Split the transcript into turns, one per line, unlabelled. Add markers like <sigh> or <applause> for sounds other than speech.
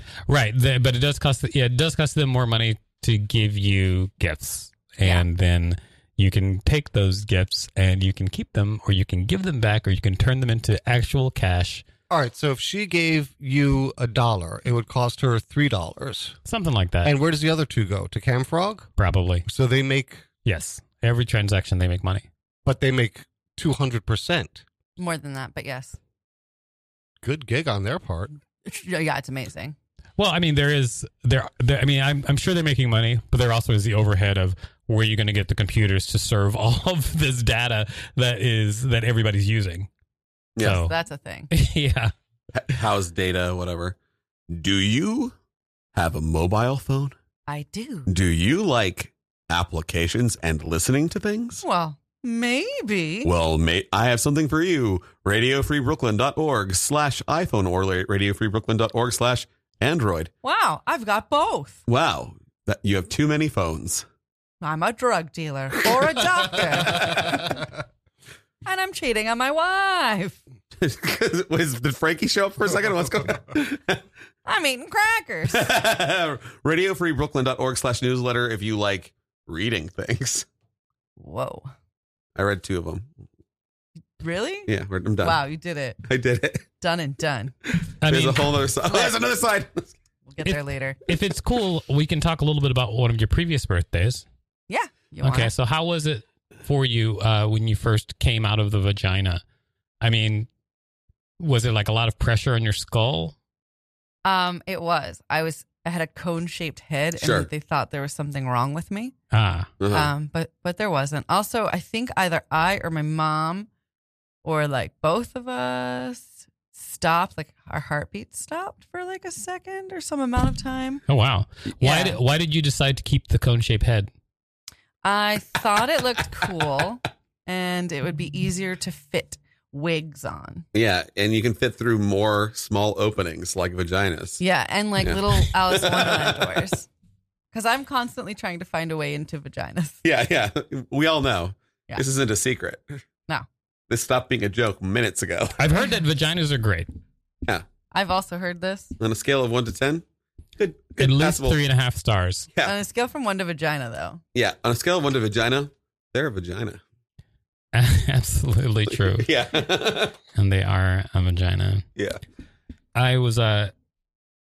Right, the, but it does cost. The, yeah, it does cost them more money to give you gifts, and then you can take those gifts and you can keep them, or you can give them back, or you can turn them into actual cash,
All right, so if she gave you a dollar, it would cost her three dollars.
something like that.
And where does the other two go? To Camfrog?
probably
So they make,
yes. Every transaction they make money.
but they make two hundred percent.
More than that, but yes.
Good gig on their part.
Yeah, it's amazing.
Well, I mean, there is there. there I mean, I'm I'm sure they're making money, but there also is the overhead of where you're going to get the computers to serve all <laughs> of this data that is that everybody's using.
Yeah.
So that's a thing.
So, <laughs> yeah.
H- How's data, whatever. Do you have a mobile phone?
I do.
Do you like applications and listening to things?
Well, maybe.
Well, mate, I have something for you. RadioFreeBrooklyn.org slash iPhone or la- RadioFreeBrooklyn.org slash Android.
Wow, I've got both.
Wow. That, you have too many phones.
I'm a drug dealer or
<laughs>
a doctor, and I'm cheating on my wife.
<laughs> Was, did Frankie show up for a second? What's going on? <laughs>
I'm eating crackers.
RadioFreeBrooklyn.org slash newsletter if you like reading things.
Whoa.
I read two of them.
Really?
Yeah, we're- I'm done.
Wow, you did it.
I did it.
Done and done.
I
there's
mean,
a whole other side. Oh, <laughs> there's another side.
We'll get
<laughs>
It-
there later.
if it's cool, we can talk a little bit about one of your previous birthdays.
Yeah. You
okay,
wanna?
so how was it for you uh, when you first came out of the vagina? I mean, was it like a lot of pressure on your skull?
Um, it was. I was. I had a cone shaped head,
Sure.
and they thought there was something wrong with me.
Ah,
Uh-huh.
Um, but but there wasn't. Also, I think either I or my mom, or like both of us, stopped. Like our heartbeat stopped for like a second or some amount of time.
oh wow. Why
Yeah.
did why did you decide to keep the cone shaped head?
I thought it looked cool, and it would be easier to fit wigs on.
yeah, and you can fit through more small openings like vaginas.
Yeah, and like
Yeah.
little
<laughs>
Alice in Wonderland doors. Because I'm constantly trying to find a way into vaginas.
Yeah, yeah. We all know.
Yeah.
This isn't a secret.
No.
This stopped being a joke minutes ago.
I've heard that vaginas are great.
I've also heard this.
On a scale of one to 10, good, good,
At least
passable.
three and a half stars. <laughs>
Yeah.
On a scale from one to vagina, though.
Yeah, on a scale of one to vagina, they're a vagina.
Absolutely true.
<laughs> Yeah.
and they are a vagina.
yeah.
I was uh,